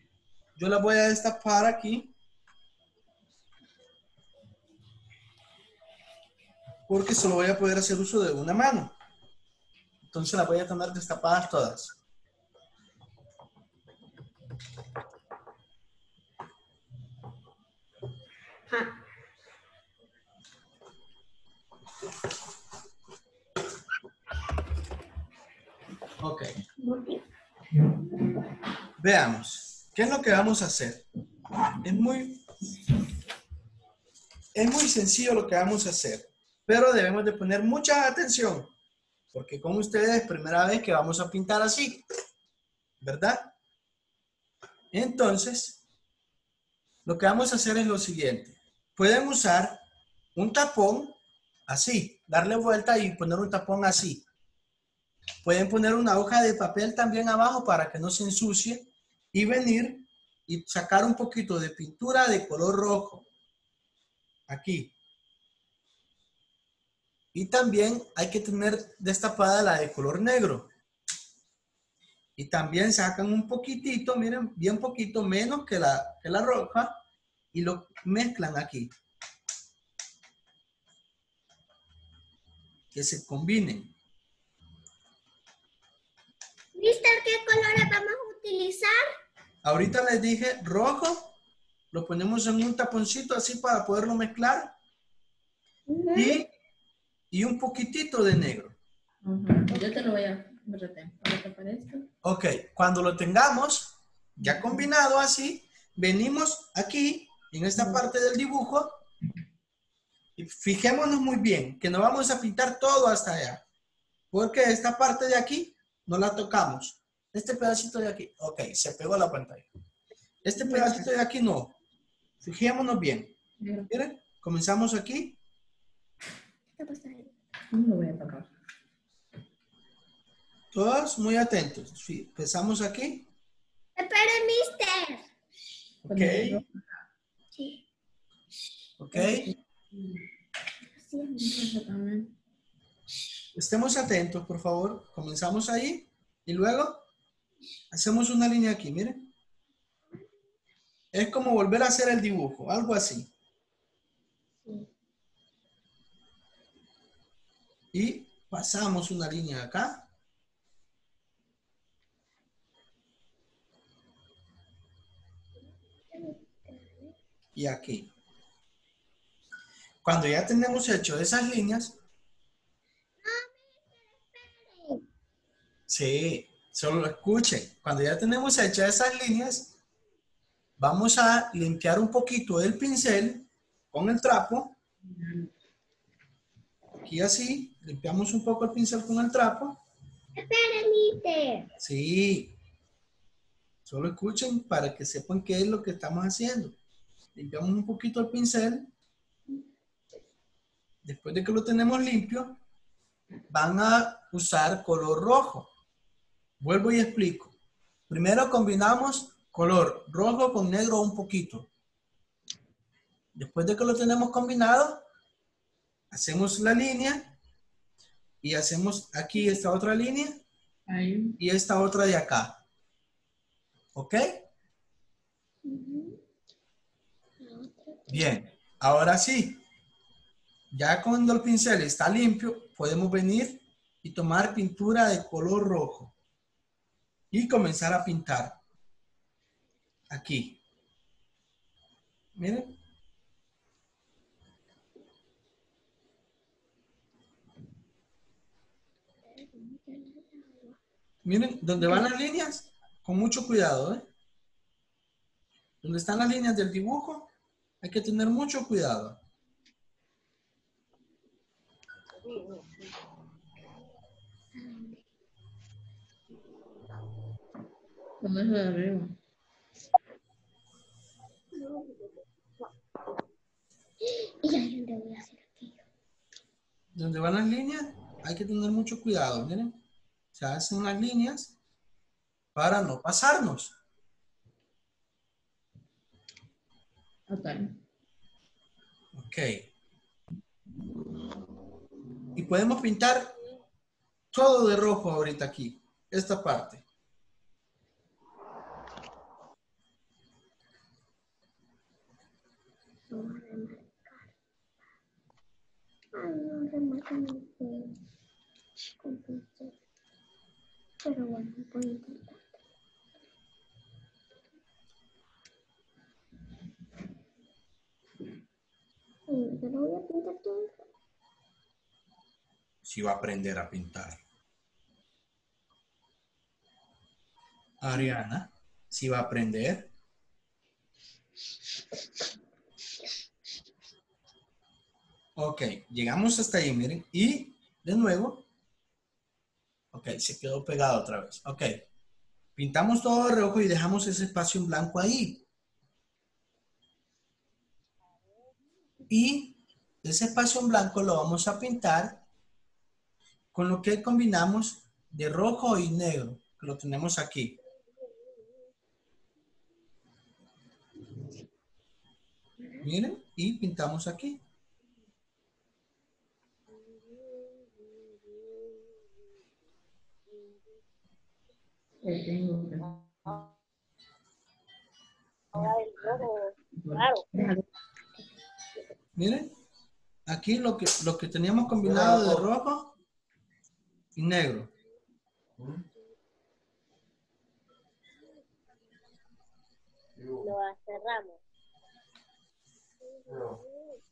Yo las voy a destapar aquí. Porque solo voy a poder hacer uso de una mano. Entonces las voy a tener destapadas todas. Ok. Veamos. ¿Qué es lo que vamos a hacer? Es muy, es muy sencillo lo que vamos a hacer, pero debemos de poner mucha atención, porque con ustedes es primera vez que vamos a pintar así, ¿verdad? Entonces, lo que vamos a hacer es lo siguiente. Pueden usar un tapón así, darle vuelta y poner un tapón así. Pueden poner una hoja de papel también abajo para que no se ensucie y venir y sacar un poquito de pintura de color rojo. Aquí. Y también hay que tener destapada la de color negro. Y también sacan un poquitito, miren, bien poquito menos que la, que la roja y lo mezclan aquí. Que se combinen. Mister, ¿qué colores vamos a utilizar? Ahorita les dije rojo, lo ponemos en un taponcito así para poderlo mezclar y, y un poquitito de negro. Yo te lo voy a retener. Ok, cuando lo tengamos ya combinado así, venimos aquí en esta parte del dibujo. Y fijémonos muy bien que no vamos a pintar todo hasta allá. Porque esta parte de aquí no la tocamos. Este pedacito de aquí, ok, se pegó a la pantalla. Este pedacito de aquí no. Fijémonos bien. Miren, comenzamos aquí. No lo voy a tocar. Todos muy atentos. Empezamos aquí. Espere, mister. Ok. Sí. Ok. Estemos atentos, por favor. Comenzamos ahí y luego hacemos una línea aquí, miren. Es como volver a hacer el dibujo, algo así. Y pasamos una línea acá. Y aquí. Cuando ya tenemos hecho esas líneas, Sí, solo escuchen. Cuando ya tenemos hechas esas líneas, vamos a limpiar un poquito el pincel con el trapo. Aquí así, limpiamos un poco el pincel con el trapo. Mister. Sí. Solo escuchen para que sepan qué es lo que estamos haciendo. Limpiamos un poquito el pincel. Después de que lo tenemos limpio, van a usar color rojo. Vuelvo y explico. Primero combinamos color rojo con negro un poquito. Después de que lo tenemos combinado, hacemos la línea y hacemos aquí esta otra línea Ahí. y esta otra de acá. ¿Ok? Bien, ahora sí. Ya cuando el pincel está limpio, podemos venir y tomar pintura de color rojo. Y comenzar a pintar. Aquí. Miren. Miren, donde van las líneas, con mucho cuidado, ¿eh? Donde están las líneas del dibujo, hay que tener mucho cuidado. Con eso de arriba. Y. Donde van las líneas, hay que tener mucho cuidado, miren. Se hacen las líneas para no pasarnos. Ok. Y podemos pintar todo de rojo ahorita aquí, esta parte. Ay, no remarcan el pelo con pincel. Pero bueno, voy lo voy a pintar todo. Si va a aprender a pintar. Ariana, si va a aprender. Ok, llegamos hasta ahí, miren. Y de nuevo. Ok, se quedó pegado otra vez. Ok. Pintamos todo de rojo y dejamos ese espacio en blanco ahí. Y ese espacio en blanco lo vamos a pintar con lo que combinamos de rojo y negro, que lo tenemos aquí. Miren, y pintamos aquí. Que tengo que- claro. Miren, aquí lo que, lo que teníamos combinado de rojo y negro. Lo cerramos.